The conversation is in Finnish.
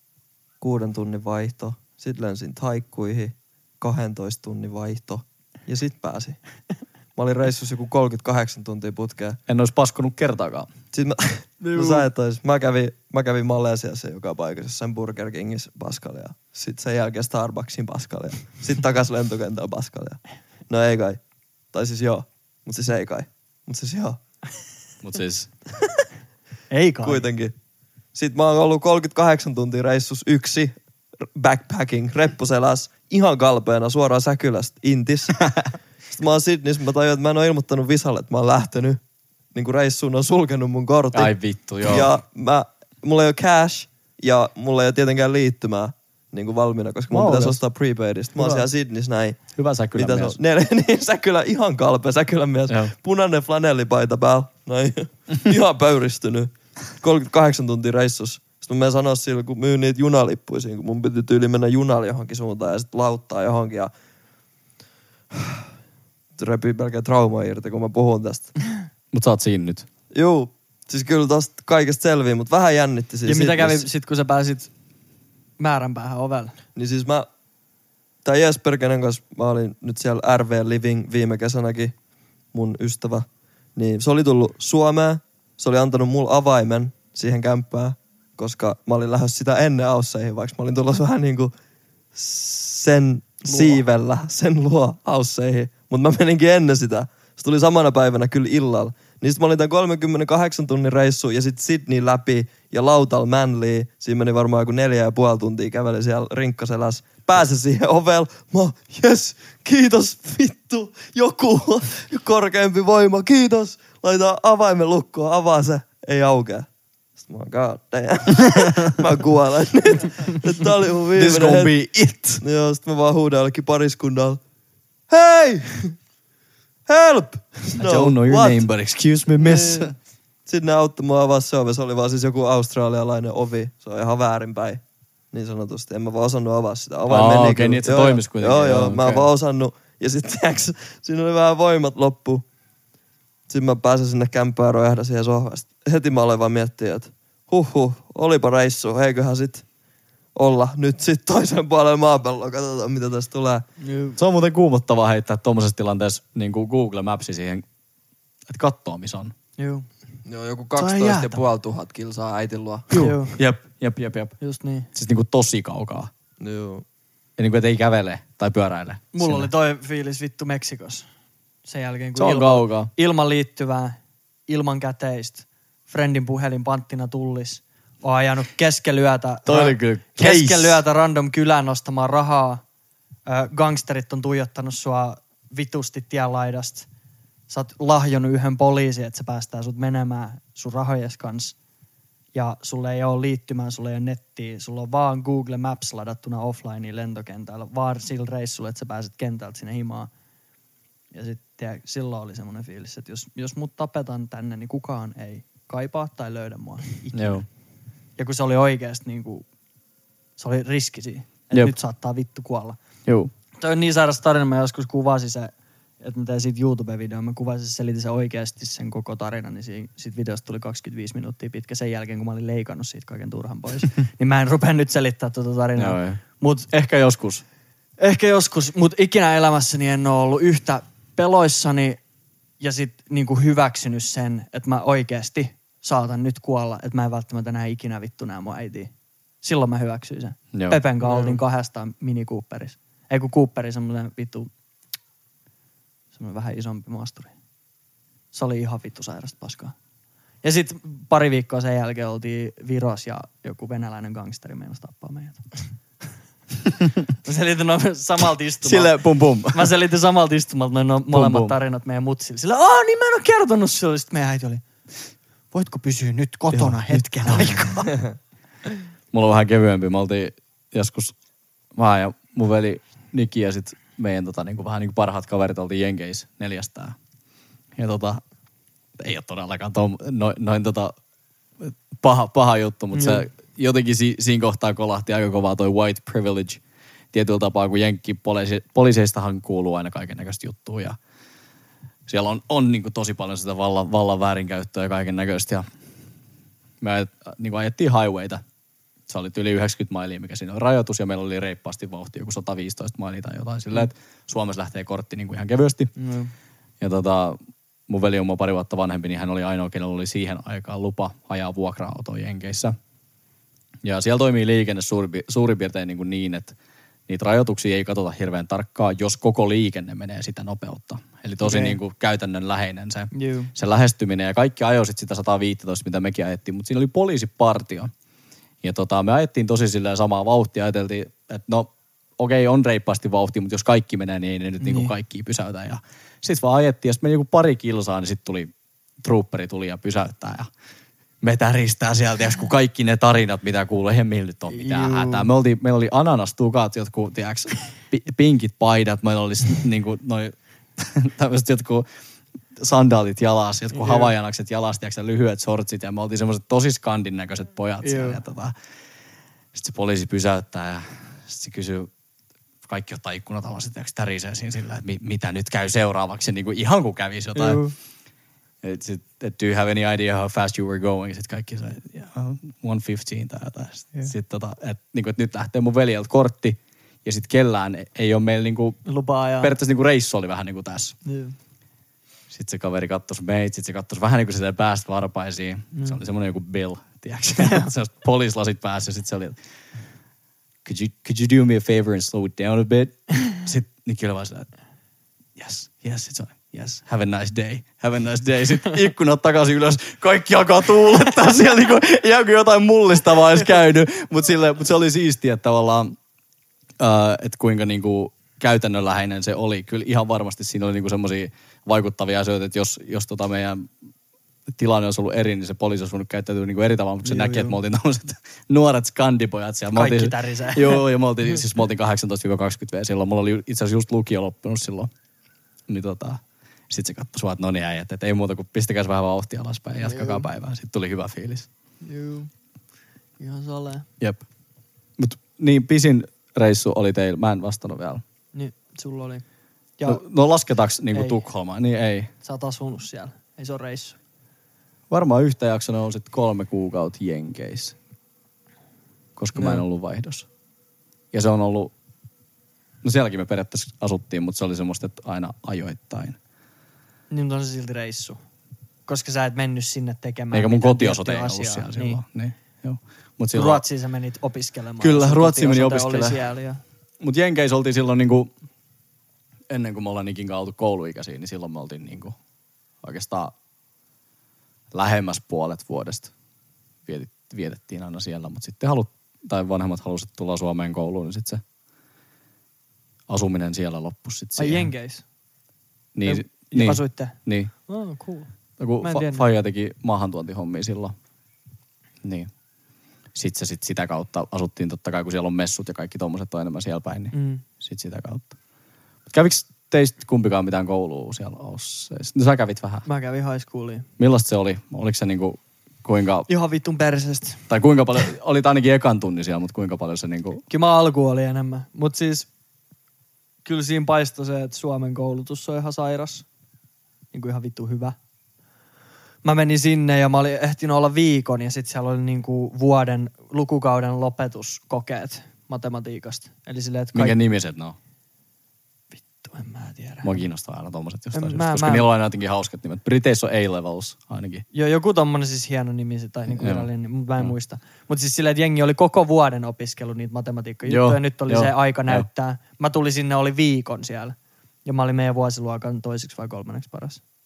kuuden tunnin vaihto. Sitten lensin Taikkuihin, 12 tunnin vaihto. Ja sit pääsi. Mä olin reissussa joku 38 tuntia putkea. En olisi paskonut kertaakaan. Sitten mä, no sä et ois. Mä kävin, mä kävin Malesiassa joka paikassa, sen Burger Kingissä paskalia. Sitten sen jälkeen Starbucksin paskalia. Sitten takas lentokentällä paskalia. No ei kai. Tai siis joo. Mut siis ei kai. Mut siis joo. Mut siis, ei kai. Kuitenkin. Sitten mä oon ollut 38 tuntia reissus yksi, r- backpacking, reppuseläs, ihan kalpeena suoraan Säkylästä, Intis. Sitten mä oon Sydneyssä, mä tajuin, että mä en oo ilmoittanut Visalle, että mä oon lähtenyt. Niin kuin reissuun on sulkenut mun kortin. Ai vittu, joo. Ja mä, mulla ei ole cash ja mulla ei ole tietenkään liittymää niin kuin valmiina, koska mun pitäisi ostaa prepaidista. Mä oon siellä Sydneyssä näin. Hyvä Säkylän Mitä se on? Nel, niin, Säkylä, ihan kalpe Säkylän mies. Joo. Punainen flanellipaita päällä. Näin. Ihan pöyristynyt. 38 tuntia reissus. Sitten mä menen sanoa sille, kun myyn niitä junalippuja siinä, kun mun piti tyyli mennä junalla johonkin suuntaan ja sitten lauttaa johonkin ja repii pelkää traumaa irti, kun mä puhun tästä. Mut sä oot siinä nyt. Juu, siis kyllä tosta kaikesta selvii, mutta vähän jännitti siis. Ja mitä kävi Sydneyssä. sitten, kun sä pääsit määränpäähän ovelle? Niin siis mä, tai Jesper, kenen kanssa mä olin nyt siellä RV Living viime kesänäkin, mun ystävä, niin se oli tullut Suomeen, se oli antanut mulle avaimen siihen kämppään, koska mä olin lähdössä sitä ennen Ausseihin, vaikka mä olin tulossa vähän niin kuin sen luo. siivellä, sen luo Ausseihin, mutta mä meninkin ennen sitä. Se tuli samana päivänä kyllä illalla. Niin sit mä olin tämän 38 tunnin reissu ja sitten Sydney läpi ja lautal Manly. Siinä meni varmaan joku neljä ja puoli tuntia käveli siellä rinkkaseläs. Pääsin siihen ovel. Mä, oon, yes, kiitos vittu, joku korkeampi voima, kiitos. Laita avaimen lukkoon, avaa se, ei aukea. Sitten mä oon, god damn. mä kuolen nyt. Nyt tää oli mun viimeinen This gonna hetki. be it. No joo, sit mä vaan huudan jollekin pariskunnalla. Hei! Help! I don't know no your name, but excuse me, miss. Sinne Niin. auttoi mua avaa se ovi. Se oli vaan siis joku australialainen ovi. Se on ihan väärinpäin. Niin sanotusti. En mä vaan osannut avaa sitä. Avain Aa, meni okei, kyllä. niin että se Joo, toimisi joo. kuitenkin. Joo, joo. Joo, Mä en okei. vaan osannut. Ja sit tiiäks, siinä oli vähän voimat loppu. Sitten mä pääsin sinne kämppään ja rojahdan siihen sohvasta. Heti mä aloin vaan miettiä, että huhhuh, olipa reissu. Eiköhän sit olla nyt sit toisen puolen maapalloa. Katsotaan, mitä tästä tulee. Se on muuten kuumottavaa heittää tuommoisessa tilanteessa niin kuin Google Mapsi siihen, että kattoo missä on. Joo. Joo, joku jäätävä. 12,5 kilsaa äitin luo. Joo. Jep, jep, jep, jep. Just niin. Siis niin kuin tosi kaukaa. Joo. Ja niin kuin, että ei kävele tai pyöräile. Mulla sinne. oli toi fiilis vittu Meksikos. Sen jälkeen, kun Se on kaukaa. ilman liittyvää, ilman käteistä, friendin puhelin panttina tullis, on ajanut keskellä yötä, Toi oli kyllä case. keskellä yötä random kylään nostamaan rahaa. Ö, gangsterit on tuijottanut sua vitusti tien laidasta. Sä oot lahjonut yhden poliisin, että se päästää sut menemään sun rahojes kanssa. Ja sulle ei ole liittymää, sulle ei ole nettiä, sulla on vaan Google Maps ladattuna offline lentokentällä, vaan sillä reissulla, että sä pääset kentältä sinne himaan. Ja sitten silloin oli semmoinen fiilis, että jos, jos mut tapetaan tänne, niin kukaan ei kaipaa tai löydä mua ikinä. Joo. Ja kun se oli oikeasti niin kuin, se oli riski siinä, että Jep. nyt saattaa vittu kuolla. Joo. Toi on niin sairas tarina, mä joskus kuvasin se että mä tein siitä YouTube-videon, mä kuvasin ja selitin sen oikeasti sen koko tarinan, niin siitä, siitä videosta tuli 25 minuuttia pitkä sen jälkeen, kun mä olin leikannut siitä kaiken turhan pois. niin mä en rupea nyt selittää tuota tarinaa. Joo, joo. Mut Ehkä joskus. Ehkä joskus, mutta ikinä elämässäni en ole ollut yhtä peloissani ja sit niinku hyväksynyt sen, että mä oikeasti saatan nyt kuolla, että mä en välttämättä näe ikinä vittu nää mun äitiä. Silloin mä hyväksyin sen. Joo. Joo. Pepen kanssa oltiin kahdestaan mini Cooperissa. Ei kun Cooperi semmoinen vittu, semmoinen vähän isompi maasturi. Se oli ihan vittu sairasta paskaa. Ja sitten pari viikkoa sen jälkeen oltiin Viros ja joku venäläinen gangsteri meinasi tappaa meidät. Mä selitin noin samalta istumalta. Sille pum pum. Mä selitin samalta istumalta noin no, molemmat pum. tarinat meidän mutsille. Sillä, aah niin mä en oo kertonut sille. Sitten meidän äiti oli, voitko pysyä nyt kotona Joo, hetken aikaa? Mulla on vähän kevyempi. Mä oltiin joskus mä ja mun veli Niki ja sit meidän tota, niin kuin, vähän niin kuin parhaat kaverit oltiin Jenkeissä neljästään. Ja tota, ei ole todellakaan tom, noin, noin tota, paha, paha juttu, mutta se jotenkin si, siinä kohtaa kolahti aika kovaa toi white privilege tietyllä tapaa, kun Jenkki poliisi, poliiseistahan kuuluu aina kaiken näköistä juttua ja siellä on, on niin kuin tosi paljon sitä vallan, vallan väärinkäyttöä ja kaiken näköistä. Ja me ajet, niin kuin ajettiin highwayta. Se oli yli 90 mailia, mikä siinä on rajoitus, ja meillä oli reippaasti vauhti, joku 115 mailia tai jotain sillä, että Suomessa lähtee kortti niin kuin ihan kevyesti. Mm. Ja tota, mun veli on mua pari vuotta vanhempi, niin hän oli ainoa, kenellä oli siihen aikaan lupa ajaa vuokra-autoa Jenkeissä. Ja siellä toimii liikenne suurin, pi- suurin piirtein niin, kuin niin, että niitä rajoituksia ei katsota hirveän tarkkaan, jos koko liikenne menee sitä nopeutta. Eli tosi okay. niin kuin käytännönläheinen se, Juu. se lähestyminen. Ja kaikki ajoi sit sitä 115, mitä mekin ajettiin, mutta siinä oli poliisipartio. Ja tota, me ajettiin tosi silleen samaa vauhtia, ajateltiin, että no okei, okay, on reippaasti vauhtia, mutta jos kaikki menee, niin ei ne nyt niin. Niinku kaikki pysäytä. Ja sit vaan ajettiin, ja sitten meni joku pari kilsaa, niin sitten tuli, trooperi tuli ja pysäyttää. Ja me täristää sieltä, ja kun kaikki ne tarinat, mitä kuulee, eihän meillä nyt ole mitään Juu. hätää. Me oltiin, meillä oli ananastukat, jotkut, tiiäks, pi- pinkit paidat, meillä oli sit niinku noi tämmöiset jotkut sandaalit jalas, jotkut havajanakset jalas, tiiäks, ja lyhyet sortsit, ja me oltiin semmoiset tosi skandin näköiset pojat siellä. Ja tota, sitten se poliisi pysäyttää ja sitten se kysyy, kaikki ottaa ikkunat alas, että tärisee siinä sillä, että mi- mitä nyt käy seuraavaksi, niin kuin ihan kun kävisi jotain. Et sit, et do you have any idea how fast you were going? Sitten kaikki sai, yeah, 115 tai jotain. Sitten sit, tota, että niinku, et nyt lähtee mun veljeltä kortti ja sitten kellään ei ole meillä niinku, Lupaa ajaa. periaatteessa niinku reissu oli vähän niinku tässä. Joo. Sitten se kaveri kattos meitä, sitten se kattos vähän niin kuin sitä päästä varpaisiin. Mm. Se oli semmoinen joku Bill, tiedätkö? Semmoiset poliislasit päässä, sitten se oli, että, could you, could you do me a favor and slow it down a bit? sitten Nikki oli vaan sillä, että, yes, yes, it's on. Yes, have a nice day, have a nice day. Sitten ikkunat takaisin ylös, kaikki alkaa tuulettaa siellä, niin kuin, ihan kuin jotain mullistavaa olisi käynyt. Mutta mut se oli siistiä, että tavallaan äh, että kuinka niinku käytännönläheinen se oli. Kyllä ihan varmasti siinä oli niinku semmoisia vaikuttavia asioita, että jos, jos tota meidän tilanne olisi ollut eri, niin se poliisi olisi voinut käyttäytyä niinku eri tavalla, mutta se näki, että me oltiin tämmöiset nuoret skandipojat siellä. Me Kaikki oltiin- tärisee. Joo, ja me oltiin, siis me oltiin 18-20 vielä silloin. Mulla oli itse asiassa just lukio loppunut silloin. Niin tota, sit se katsoi sua, että no niin äijät, että ei muuta kuin pistäkääs vähän vauhtia alaspäin ja jatkakaa päivää. Sitten tuli hyvä fiilis. Joo. Ihan salee. Jep. Mut niin pisin reissu oli teillä. Mä en vastannut vielä. Niin, sulla oli. Ja Ja no, no lasketaanko niinku Ei. Tukholmaa? Niin ei. sä oot asunut siellä. Ei se ole reissu. Varmaan yhtä jaksona on sitten kolme kuukautta Jenkeissä, koska no. mä en ollut vaihdossa. Ja se on ollut, no sielläkin me periaatteessa asuttiin, mutta se oli semmoista, että aina ajoittain. Niin mutta on se silti reissu. Koska sä et mennyt sinne tekemään Eikä mun mitään kotiosote ei tiettyä ollut asiaa. siellä Niin. silloin. Niin. Joo. Mut Silloin. silloin, Ruotsiin sä menit opiskelemaan. Kyllä, Sun Ruotsiin meni kotiosoite oli opiskelemaan. siellä ja- mut Jenkeissä oltiin silloin niinku, ennen kuin me ollaan niinkin oltu kouluikäisiä, niin silloin me oltiin niinku oikeastaan lähemmäs puolet vuodesta vietit, vietettiin aina siellä, mutta sitten halut, tai vanhemmat halusivat tulla Suomeen kouluun, niin sitten se asuminen siellä loppui sitten Ai siihen. Jenkeissä. No, niin, Te niin, Asuitte. Niin, Oh, cool. No kun Mä en fa- tiennyt. Faija teki maahantuontihommia silloin. Niin. Sitten se sit sitä kautta asuttiin totta kai, kun siellä on messut ja kaikki tommoset on enemmän siellä päin, niin mm. sit sitä kautta. Mut Käviks teistä kumpikaan mitään koulua siellä Osseissa? No sä kävit vähän. Mä kävin high schooliin. Millaista se oli? Oliko se niinku, kuinka, Ihan vittun persestä. tai kuinka paljon, olit ainakin ekan tunni siellä, mutta kuinka paljon se niinku, Kyllä mä alku oli enemmän. Mutta siis, kyllä siinä paistoi se, että Suomen koulutus on ihan sairas. Niin kuin ihan vittu hyvä. Mä menin sinne ja mä olin ehtinyt olla viikon ja sitten siellä oli niin kuin vuoden lukukauden lopetuskokeet matematiikasta. Eli silleen, että Minkä kaikki... nimiset ne on? Vittu, en mä tiedä. Mua kiinnostaa aina tommoset jostain En syystä, mä- koska mä- niillä on aina jotenkin hauskat nimet. Briteissä on A-levels ainakin. Joo, joku tommonen siis hieno nimi se, tai niinku Joo. virallinen, nimi, mutta mä en muista. Mutta siis silleen, että jengi oli koko vuoden opiskellut niitä Joo, matematiikkajuttuja, ja nyt oli joo, se aika joo. näyttää. Mä tulin sinne, oli viikon siellä. Ja mä olin meidän vuosiluokan toiseksi vai kolmanneksi paras.